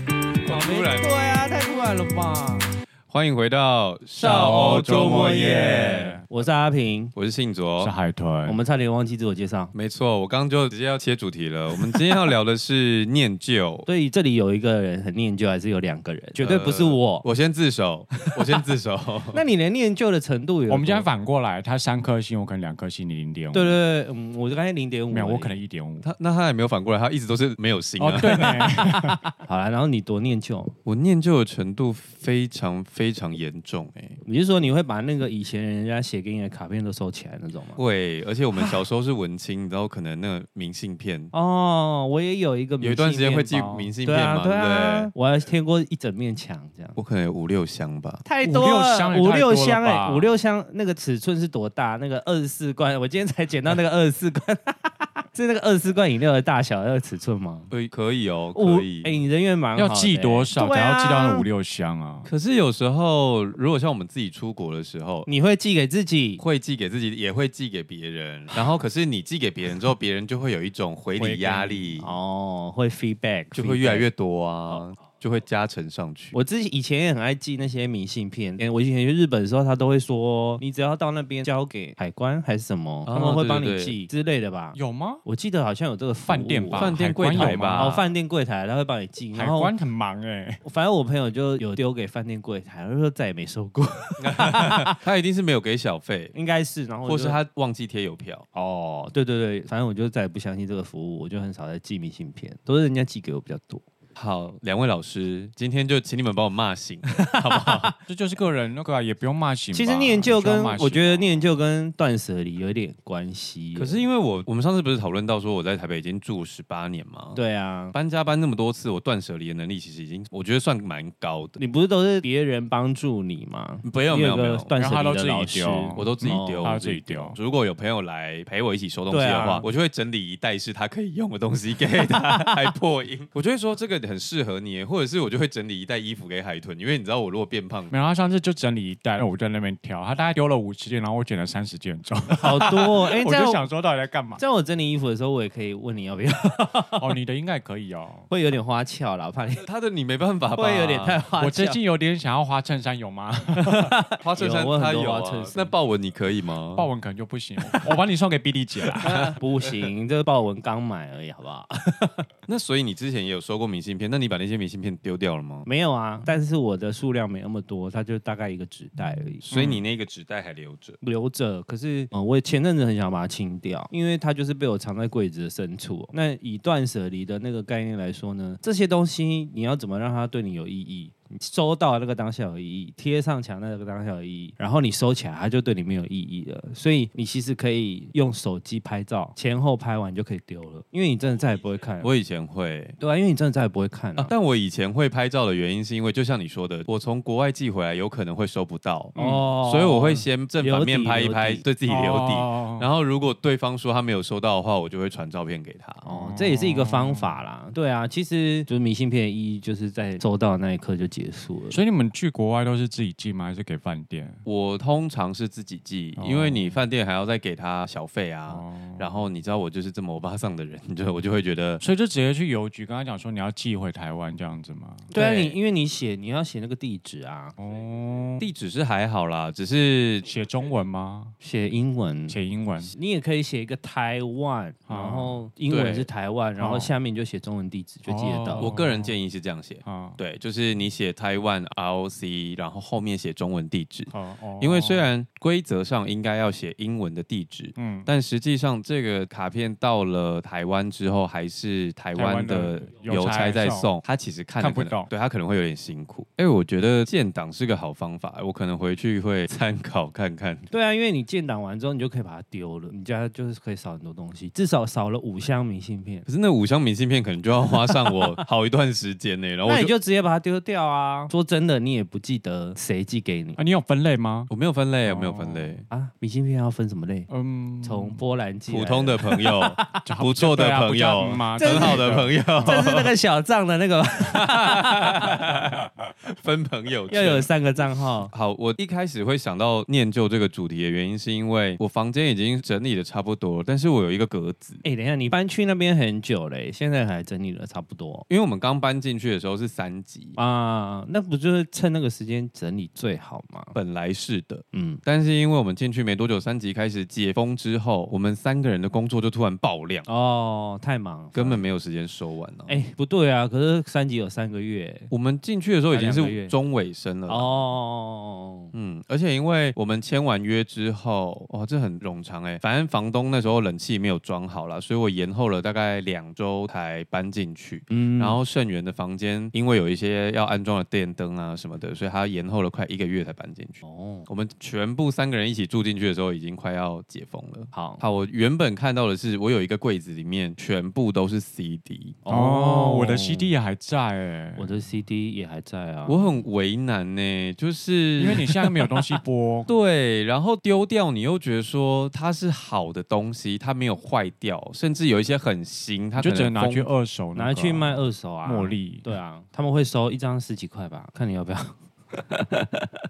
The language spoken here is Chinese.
好突没对然，啊，太突然了吧！欢迎回到少欧欧周周末末夜夜，我是阿平，我是啊信卓是。海豚。哎我们差点忘记自我介绍。，没错，我刚刚就直接要切主题了。我们今天要聊的是念旧 对于这里有一个人很念旧，还是有两个人，绝对不是呃我。我先自首，我先自首。呃那你连念旧的程度有多？我们今天反过来，他三颗星，我可能两颗星，你零点五。对对对，嗯，我刚才零点五，没有，我可能一点 五。他那他也没有反过来，他一直都是没有心哦啊，。对呢，好了。然后你多念旧，我念旧的程度非常非常严重哎、你是说你会把那个以前人家写给你的卡片都收起来那种吗？会，而且我们小时候是文青，然后可能那个明信片，哦，我也有一个明信有一段时间会寄面包明信对片啊嘛，对不啊，我还贴过一整面墙这样。我可能有五六箱吧。太五多六了箱也五太六多了箱哎、吧五六箱那个尺寸是多大？那个二十四罐，我今天才捡到 那个二十四罐， 是那个二十四罐饮料的大小那个尺寸吗？呃，可以哦，五可哎、以。你人缘蛮好的要欸、寄多少对才啊、要寄到那五？六箱啊？可是有时候，如果像我们自己出国的时候，你会寄给自己？会寄给自己，也会寄给别 人。然后，可是你寄给别人之后，别人就会有一种回礼压力，哦，会 feedback，就会越来 feedback 越多哦啊，就会加成上去。我自己以前也很爱寄那些明信片，欸我以前去日本的时候，他都会说，你只要到那边交给海关还是什么，哦他们会帮对对你对寄之类的吧。有吗？我记得好像有这个服务啊饭店吧，饭店海关柜台有吧吗哦，饭店柜台他会帮你寄，海然后关很忙哎。反正我朋友就有丢给饭店柜台，他就说再也没收过， 啊他一定是没有给小费，应该是，然后我或是就他忘记贴邮票。哦，对对对，反正我就再也不相信这个服务，我就很少在寄明信片，都是人家寄给我比较多。好，两位老师，今天就请你们把我骂 醒。这就是个人那个啊，也不用骂醒吧。其实念旧不需要跟骂醒我觉得念旧跟断舍离有一点关系耶，可是因为我我们上次不是讨论到说我在台北已经住十八年吗？，对啊，搬家搬那么多次，我断舍离的能力其实已经我觉得算蛮高的。你不是都是别人帮助你吗？没有你没有有没个有，断哦舍离然后他的都自己老师丢，我都自己丢，他我自己丢。如果有朋友来陪我一起收东西的话，对啊我就会整理一袋是他可以用的东西给他， 还破音。我就会说这个很适合你，或者是我就会整理一袋衣服给海豚，因为你知道我如果变胖，没有，他上次就整理一袋，然后我就在那边挑，他大概丢了五十件，然后我捡了三十件走。好 多哦哎、我在就我想说到底在干 嘛？在我整理衣服的时候，我也可以问你要不要，哦，你的应该可以哦。 会有点花俏啦，我 怕你他的你没办法吧，会有点太花俏。我最近有点想要花衬衫，有 吗？花衬衫有我很他多有花衬啊衫，那豹纹你可以吗？豹纹可能就不行，我把你送给比利姐啦。不行，这豹纹刚买而已，好不好？那所以你之前也有收过明信片，那你把那些明信片丢掉了吗？没有啊，但是我的数量没那么多，它就大概一个纸袋而已。嗯所以你那个纸袋还留着。留着，可是嗯、呃我前阵子很想把它清掉，因为它就是被我藏在柜子的深处。哦那以断舍离的那个概念来说呢，这些东西你要怎么让它对你有意义？你收到的那个当下有意义，贴上墙的那个当下有意义，然后你收起来，它就对你没有意义了。所以你其实可以用手机拍照，前后拍完就可以丢了，因为你真的再也不会看了。我以前会。对啊，因为你真的再也不会看了、啊，但我以前会拍照的原因是因为，就像你说的，我从国外寄回来有可能会收不到，哦嗯所以我会先正反面拍一拍，留底对自己留底。哦然后如果对方说他没有收到的话，我就会传照片给他。哦，这也是一个方法啦。对啊，其实就是明信片的意义就是在收到的那一刻就结束了。所以你们去国外都是自己寄吗？还是给饭店？我通常是自己寄，哦因为你饭店还要再给他小费啊。哦，然后你知道我就是这么欧巴桑的人，就 我就会觉得所以就直接去邮局跟他讲说你要寄回台湾这样子吗？对啊，对你因为你写你要写那个地址啊，哦，地址是还好啦，只是写中文吗？写英文，写英文？你也可以写一个台湾，哦然后英文是台湾，然后哦下面你就写中文地址就记得到。哦我个人建议是这样写，啊，对，就是你写台湾 ROC，然后后面写中文地址，哦哦因为虽然规则上应该要写英文的地址，嗯，但实际上，这个卡片到了台湾之后，还是台湾的邮差在送，他其实看得看不可能懂对他可能会有点辛苦。哎，我觉得建档是个好方法，我可能回去会参考看看。对啊，因为你建档完之后，你就可以把它丢了，你家就是可以少很多东西，至少少了五箱明信片。可是那五箱明信片可能就要花上我好一段时间呢、然后那哦我你就就直接把它丢掉啊！啊，说真的，你也不记得谁寄给你啊，你有分类吗？我没有分类，我没有分类，啊。明信片要分什么类？嗯，从波兰寄来普通的朋友，就好不错的对啊朋不叫友嗯嘛，真很的好的朋友， 这是那个小账的那个， 分朋友圈要有三个账号。好，我一开始会想到念旧这个主题的原因，是因为我房间已经整理的差不多了，但是我有一个格子，哎、等一下，你搬去那边很久嘞、现在还整理了差不多因为我们刚搬进去的时候是三级，啊，那不就是趁那个时间整理最好吗？本来是的，嗯，但是因为我们进去没多久，三级开始解封之后，我们三个人的工作就突然爆量，哦，太忙了，根本没有时间收完了、哎、不对啊，可是三级有三个月我们进去的时候已经才两个月是中尾声了。啊哦，嗯，而且因为我们签完约之后，哇，这很冗长哎、反正房东那时候冷气没有装好啦，所以我延后了大概两周才搬进去。嗯然后盛源的房间，因为有一些要安装的电灯啊什么的，所以他延后了快一个月才搬进去。哦，我们全部三个人一起住进去的时候，已经快要解封了。好，哦好，我原本看到的是，我有一个柜子里面全部都是 CD，哦，我的 CD 也还在哎，我的 CD 也还在啊，我很为难呢、就是，因为你现在没有东西播 对，然后丢掉你又觉得说它是好的东西，它没有坏掉，甚至有一些很新，它你就只能拿去封二手那个，拿去卖二手啊，茉。莉。对啊，他们会收一张十几块吧，看你要不要。